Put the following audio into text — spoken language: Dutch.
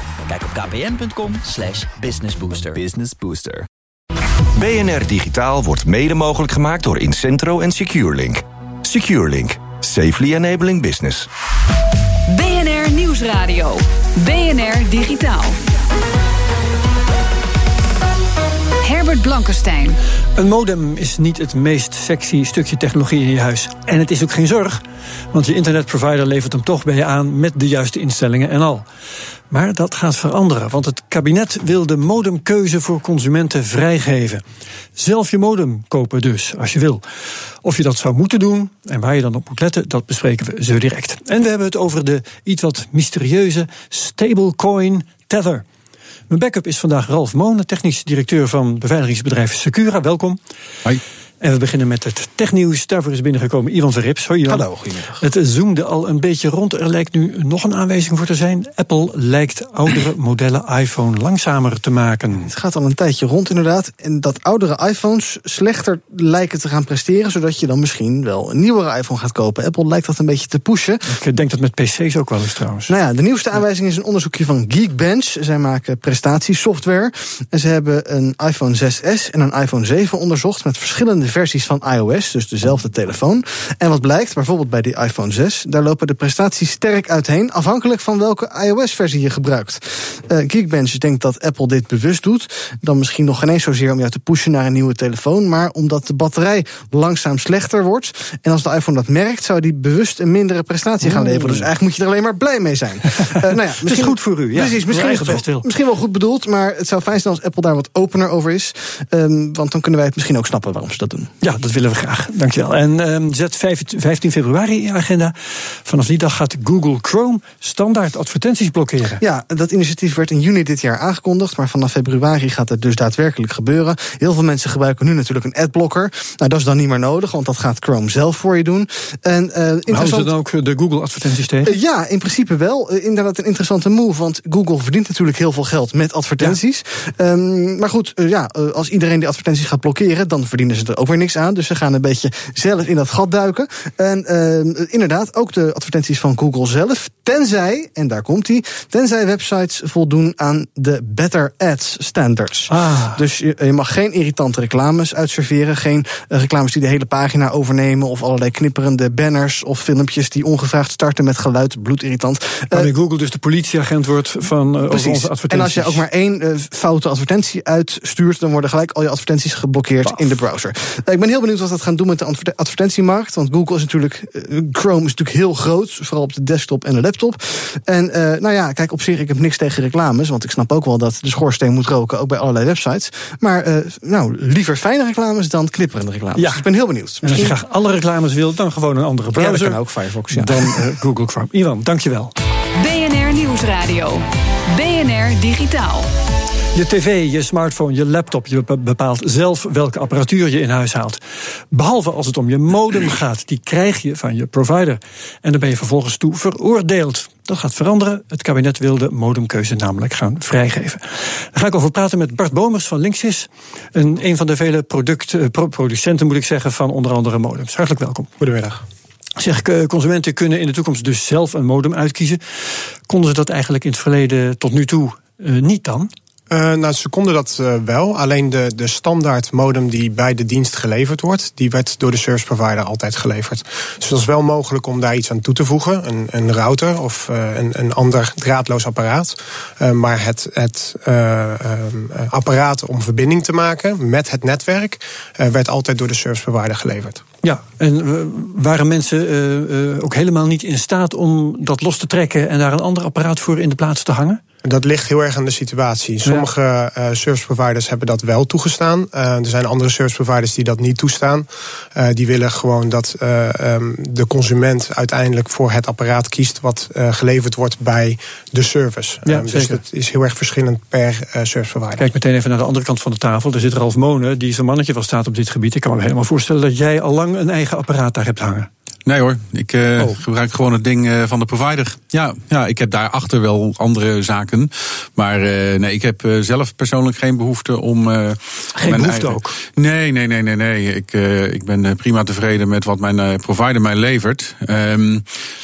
Kijk op kpn.com slash businessbooster. Business Booster. BNR Digitaal wordt mede mogelijk gemaakt door Incentro en SecureLink. SecureLink. Safely enabling business. Nieuwsradio. BNR Digitaal. Herbert Blankenstein. Een modem is niet het meest sexy stukje technologie in je huis. En het is ook geen zorg, want je internetprovider levert hem toch bij je aan met de juiste instellingen en al. Maar dat gaat veranderen, want het kabinet wil de modemkeuze voor consumenten vrijgeven. Zelf je modem kopen dus, als je wil. Of je dat zou moeten doen en waar je dan op moet letten, dat bespreken we zo direct. En we hebben het over de iets wat mysterieuze stablecoin Tether. Mijn backup is vandaag Ralf Monen, technisch directeur van beveiligingsbedrijf Secura. Welkom. Hoi. En we beginnen met het technieuws. Daarvoor is binnengekomen Ivan Verrips. Hoi Ivan. Hallo, goedemiddag. Het zoomde al een beetje rond. Er lijkt nu nog een aanwijzing voor te zijn. Apple lijkt oudere modellen iPhone langzamer te maken. Het gaat al een tijdje rond inderdaad. En dat oudere iPhones slechter lijken te gaan presteren... zodat je dan misschien wel een nieuwere iPhone gaat kopen. Apple lijkt dat een beetje te pushen. Ik denk dat met PC's ook wel eens trouwens. Nou ja, de nieuwste aanwijzing is een onderzoekje van Geekbench. Zij maken prestatiesoftware. En ze hebben een iPhone 6S en een iPhone 7 onderzocht... met verschillende versies van iOS, dus dezelfde telefoon. En wat blijkt, bijvoorbeeld bij die iPhone 6... daar lopen de prestaties sterk uiteen... afhankelijk van welke iOS-versie je gebruikt. Uh, Geekbench denkt dat Apple dit bewust doet. Dan misschien nog geen eens zozeer om jou te pushen naar een nieuwe telefoon... maar omdat de batterij langzaam slechter wordt. En als de iPhone dat merkt, zou die bewust een mindere prestatie gaan leveren. Dus eigenlijk moet je er alleen maar blij mee zijn. uh, nou ja, misschien, het is goed voor u. Ja, precies, misschien, is het, wel, misschien wel goed bedoeld... maar het zou fijn zijn als Apple daar wat opener over is. Um, want dan kunnen wij het misschien ook snappen waarom ze dat doen. Ja, dat willen we graag. Dankjewel. En um, zet 15 februari in je agenda. Vanaf die dag gaat Google Chrome standaard advertenties blokkeren. Ja, dat initiatief werd in juni dit jaar aangekondigd. Maar vanaf februari gaat het dus daadwerkelijk gebeuren. Heel veel mensen gebruiken nu natuurlijk een adblocker. Nou, dat is dan niet meer nodig, want dat gaat Chrome zelf voor je doen. En, uh, Houden ze dan ook de Google-advertenties tegen? Uh, ja, in principe wel. Uh, inderdaad een interessante move. Want Google verdient natuurlijk heel veel geld met advertenties. Ja. Um, maar goed, ja, als iedereen die advertenties gaat blokkeren... dan verdienen ze er ook weer niks aan. Dus ze gaan een beetje zelf in dat gat duiken. En uh, inderdaad, ook de advertenties van Google zelf. Tenzij, en daar komt hij, tenzij websites voldoen aan de Better Ads standards. Ah. Dus je, je, mag geen irritante reclames uitserveren. Geen uh, reclames die de hele pagina overnemen. Of allerlei knipperende banners of filmpjes die ongevraagd starten met geluid, bloedirritant. Waarmee uh, Google dus de politieagent wordt van uh, precies. onze advertenties. En als je ook maar één foute advertentie uitstuurt, dan worden gelijk al je advertenties geblokkeerd Paf. in de browser. Ik ben heel benieuwd wat dat gaan doen met de advertentiemarkt. Want Google is natuurlijk, Chrome is natuurlijk heel groot. Vooral op de desktop en de laptop. En uh, nou ja, kijk, op zich, ik heb niks tegen reclames. Want ik snap ook wel dat de schoorsteen moet roken, ook bij allerlei websites. Maar uh, nou, liever fijne reclames dan knipperende reclames. Ja. Dus ik ben heel benieuwd. Misschien... En als je graag alle reclames wil, dan gewoon een andere browser. Ja, dat kan ook Firefox, ja. Dan uh, Google Chrome. Ivan, dankjewel. BNR Nieuwsradio. BNR Digitaal. Je tv, je smartphone, je laptop, je bepaalt zelf welke apparatuur je in huis haalt. Behalve als het om je modem gaat, die krijg je van je provider. En dan ben je vervolgens toe veroordeeld. Dat gaat veranderen. Het kabinet wil de modemkeuze namelijk gaan vrijgeven. Daar ga ik over praten met Bart Bomers van Linksys. Een, een van de vele product, uh, producenten, moet ik zeggen, van onder andere modems. Hartelijk welkom. Goedemiddag. Zeg, consumenten kunnen in de toekomst dus zelf een modem uitkiezen. Konden ze dat eigenlijk in het verleden tot nu toe uh, niet dan? Uh, nou, ze konden dat uh, wel. Alleen de, de standaard modem die bij de dienst geleverd wordt, die werd door de service provider altijd geleverd. Dus dat is wel mogelijk om daar iets aan toe te voegen. Een, een router of uh, een, een ander draadloos apparaat. maar het, het apparaat om verbinding te maken met het netwerk werd altijd door de service provider geleverd. Ja, en waren mensen ook helemaal niet in staat om dat los te trekken en daar een ander apparaat voor in de plaats te hangen? Dat ligt heel erg aan de situatie. Sommige ja. uh, service providers hebben dat wel toegestaan. Uh, er zijn andere service providers die dat niet toestaan. Uh, die willen gewoon dat um, de consument uiteindelijk voor het apparaat kiest wat geleverd wordt bij de service. Ja, um, dus dat is heel erg verschillend per service provider. Kijk meteen even naar de andere kant van de tafel. Er zit Ralf Monen, die zo'n mannetje van staat op dit gebied. Ik kan me helemaal voorstellen dat jij al lang een eigen apparaat daar hebt hangen. Nee hoor, ik uh, oh. gebruik gewoon het ding uh, van de provider. Ja, ja, ik heb daarachter wel andere zaken. Maar uh, nee, ik heb zelf persoonlijk geen behoefte om. geen behoefte eigen... ook? Nee, nee, nee, nee, nee. Ik, ik ben prima tevreden met wat mijn provider mij levert. Um,